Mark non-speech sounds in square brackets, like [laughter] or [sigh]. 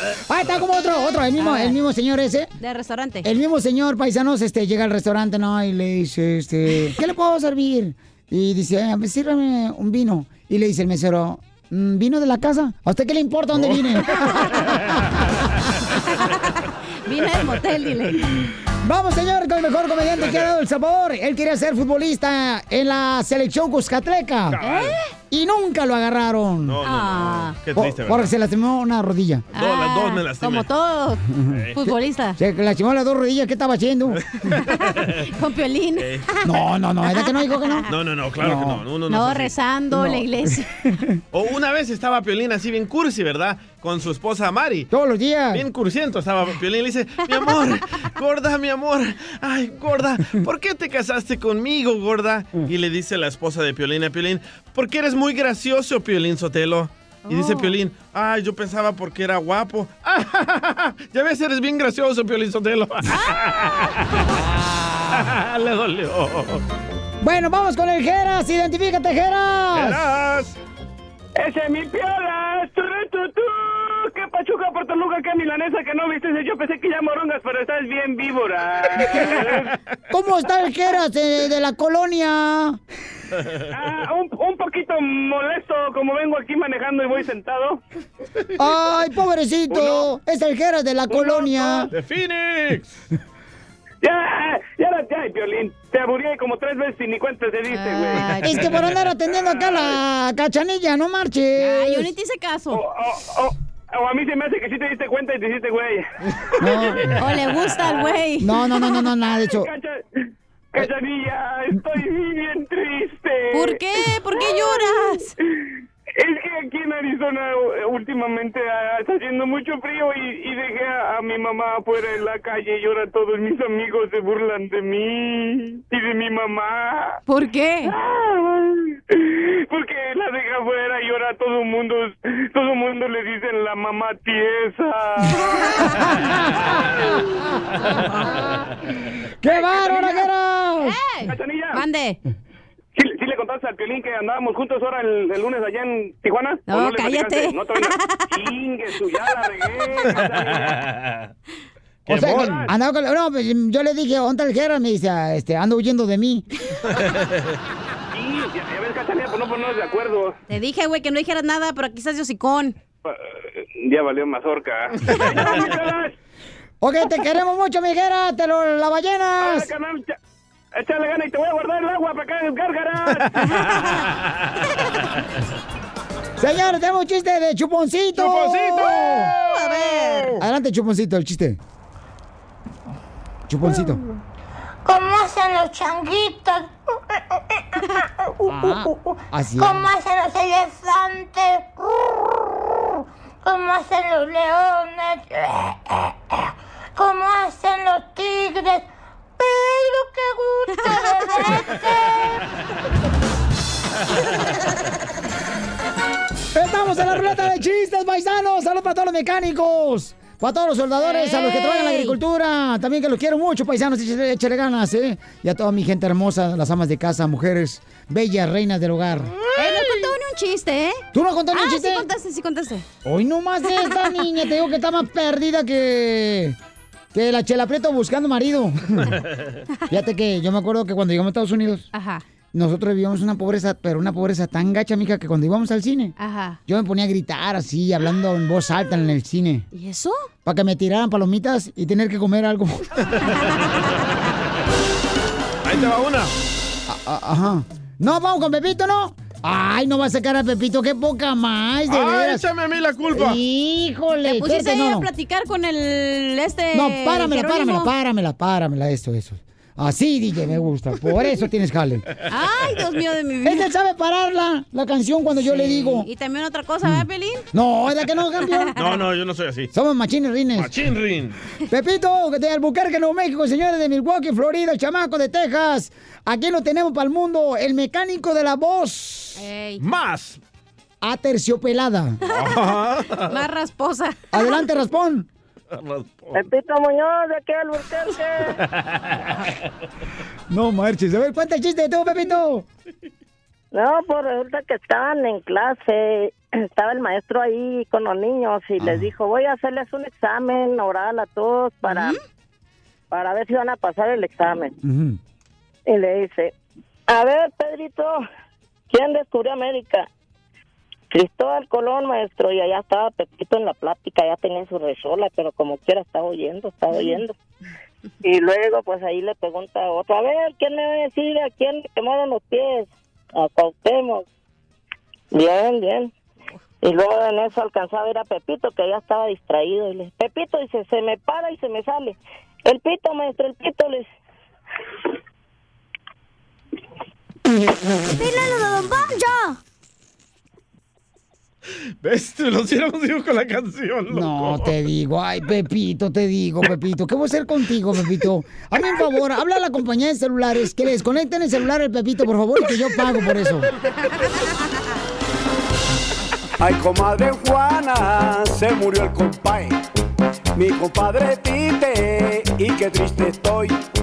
Ah, está como otro, otro, el mismo, A ver. el mismo señor ese. Del restaurante. El mismo señor, paisanos, este, llega al restaurante, ¿no? Y le dice, este, ¿qué le puedo servir? Y dice, "Ah, pues, sírvame un vino. Y le dice el mesero, "Mm, ¿vino de la casa? ¿A usted qué le importa Oh. dónde [laughs] vine? Vine del motel, dile. Vamos, señor, con el mejor comediante que ha dado El Salvador. Él quería ser futbolista en la selección Cuscatleca. Cabal. Y nunca lo agarraron. ¿Eh? No, no, Ah. no, no. Qué Por- triste, Porque ¿verdad? se lastimó una rodilla. Ah, Dos, las dos me lastimé. [laughs] Como todo Sí. futbolista. Se lastimó las dos rodillas. ¿Qué estaba haciendo? [laughs] Con Piolín. Eh. No, no, no. ¿Verdad que no, hijo, que no? No, no, no, claro que no. No, no, no, No, es así. rezando en la [laughs] iglesia. O una vez estaba Piolín así bien cursi, ¿verdad? Con su esposa Mari. Todos los días. Bien cursiento estaba Piolín. Le dice, mi amor, gorda, mi amor. Ay, gorda, ¿por qué te casaste conmigo, gorda? Y le dice la esposa de Piolín a Piolín, porque eres muy gracioso, Piolín Sotelo. Y dice Oh. Piolín, ay, yo pensaba porque era guapo. [laughs] ya ves, eres bien gracioso, Piolín Sotelo. [laughs] Le [laughs] dolió. [laughs] Bueno, vamos con el Geras. Identifícate, Geras. ¡Ese es mi piola! ¡Tu reto tú! ¡Qué pachuca, portoluca, qué milanesa que no viste! Yo pensé que ya morongas, pero estás bien [laughs] víbora. ¿Cómo está el Geras de, de la colonia? Ah, un, un poquito molesto, como vengo aquí manejando y voy sentado. Ay, pobrecito. es el Geras de la colonia. ¡De Phoenix! ¡Ya! ¡Ya la ya, Violín! Te aburrí como tres veces y ni cuenta te diste, güey. Es que por andar atendiendo acá la cachanilla, no marches. Ay, yo ni te hice caso. O a mí se me hace que sí te diste cuenta y te hiciste, güey. O le gusta al güey. No, no, no, no, no, nada de eso. Cachanilla, estoy bien triste. ¿Por qué? ¿Por qué lloras? Es que aquí en Arizona eh, últimamente ah, está haciendo mucho frío y, y dejé a, a mi mamá afuera en la calle y ahora todos mis amigos se burlan de mí y de mi mamá. ¿Por qué? Porque la dejé afuera y ahora todo el mundo, todo mundo le dicen la mamá [laughs] tiesa. ¡Qué bárbaro, Geras! Cachanilla, Mande. ¿sí, sí le contaste al Piolín que andábamos juntos ahora el, el lunes allá en Tijuana? ¿O No, le cállate. platicaste? No, todavía [laughs] no. Chingue su, ya la regué, Cachanilla. O sea, que bolas. andaba con- no, pues, yo le dije, ¿dónde está el Geras? Me dice, "Ah, este, ando huyendo de mí. Sí, ya, ya ves, Cachanilla, pues no ponernos de acuerdo. Te dije, güey, que no dijeras nada, pero aquí estás de hocicón. Eh, Ya valió mazorca. Ok, te queremos mucho, mi Geras, te lo la ballenas. Échale gana y te voy a guardar el agua para acá en [laughs] gárgaras. Señores, tenemos un chiste de Chuponcito. Uh, ¡Chuponcito! A ver. Adelante, Chuponcito, el chiste. Chuponcito. ¿Cómo hacen los changuitos? Así. ¿Cómo hacen los elefantes? ¿Cómo hacen los leones? ¿Cómo hacen los tigres? Pero qué gusto de Estamos en la ruleta de chistes, paisanos. Saludos para todos los mecánicos. Para todos los soldadores, a los que trabajan en la agricultura, también que los quiero mucho, paisanos, échale, échale ganas, ¿eh? Y a toda mi gente hermosa, las amas de casa, mujeres, bellas, reinas del hogar. Eh, no he contado ni un chiste, ¿eh? ¿Tú no has contado ni un Ah, chiste? sí contaste, sí contaste. Hoy [laughs] nomás esta niña, te digo que está más perdida que, que la Chela Prieto [laughs] buscando marido. Fíjate que yo me acuerdo que cuando llegamos a Estados Unidos, Ajá, nosotros vivíamos una pobreza, pero una pobreza tan gacha, mija, que cuando íbamos al cine, ajá. yo me ponía a gritar así, hablando en voz alta en el cine. ¿Y eso? Para que me tiraran palomitas y tener que [laughs] comer algo. Ahí te va una. A- a- Ah, Ajá. No, vamos con Pepito, ¿no? Ay, no va a sacar a Pepito, qué poca más, de Ay, veras. Ah, échame a mí la culpa. Híjole, Te pusiste espérate, ahí no, a no. platicar con el este. No, páramela, páramela, Jerónimo. páramela, páramela, eso, eso. Así, DJ, me gusta. Por eso tienes jale. Ay, Dios mío de mi vida. Él sabe pararla, la canción, cuando yo le digo. Y también otra cosa, ¿verdad, Pelín? No, es la que [laughs] no, campeón. No, no, yo no soy así. Somos machines rines. Machín Rin. Pepito, que de Albuquerque, Nuevo México, señores de Milwaukee, Florida, el chamaco de Texas. Aquí lo tenemos para el mundo, el mecánico de la voz. Más. Aterciopelada. Más rasposa. Adelante, Raspón. Pepito Muñoz, de aquí al Albuquerque. No marches. A ver, cuenta el chiste de tú, Pepito. No, pues resulta que estaban en clase, [clears throat] estaba el maestro ahí con los niños y les dijo, voy a hacerles un examen oral a todos para, para ver si van a pasar el examen. Y le dice, a ver, Pedrito, ¿quién descubrió América? Cristóbal Colón, maestro, y allá estaba Pepito en la plática, ya tenía su resola, pero como quiera estaba oyendo, estaba Mm. oyendo. Y luego, pues ahí le pregunta a otro, a ver, ¿quién me va a decir a quién le quemaron los pies? A Cuauhtémoc. Bien, bien. Y luego en eso alcanzaba a ver a Pepito, que ya estaba distraído. Y le Pepito dice, se me para y se me sale. El pito, maestro, el pito les... ¡Pílalo de Don Poncho! ¿Ves? Te Lo hicieron digo, con la canción. No, te digo, ay, Pepito, te digo, Pepito. ¿Qué voy a hacer contigo, Pepito? Hazme un favor, habla a la compañía de celulares, que le desconecten el celular al Pepito, por favor, que yo pago por eso. Ay, comadre Juana, se murió el compadre. Mi compadre Tite, y qué triste estoy.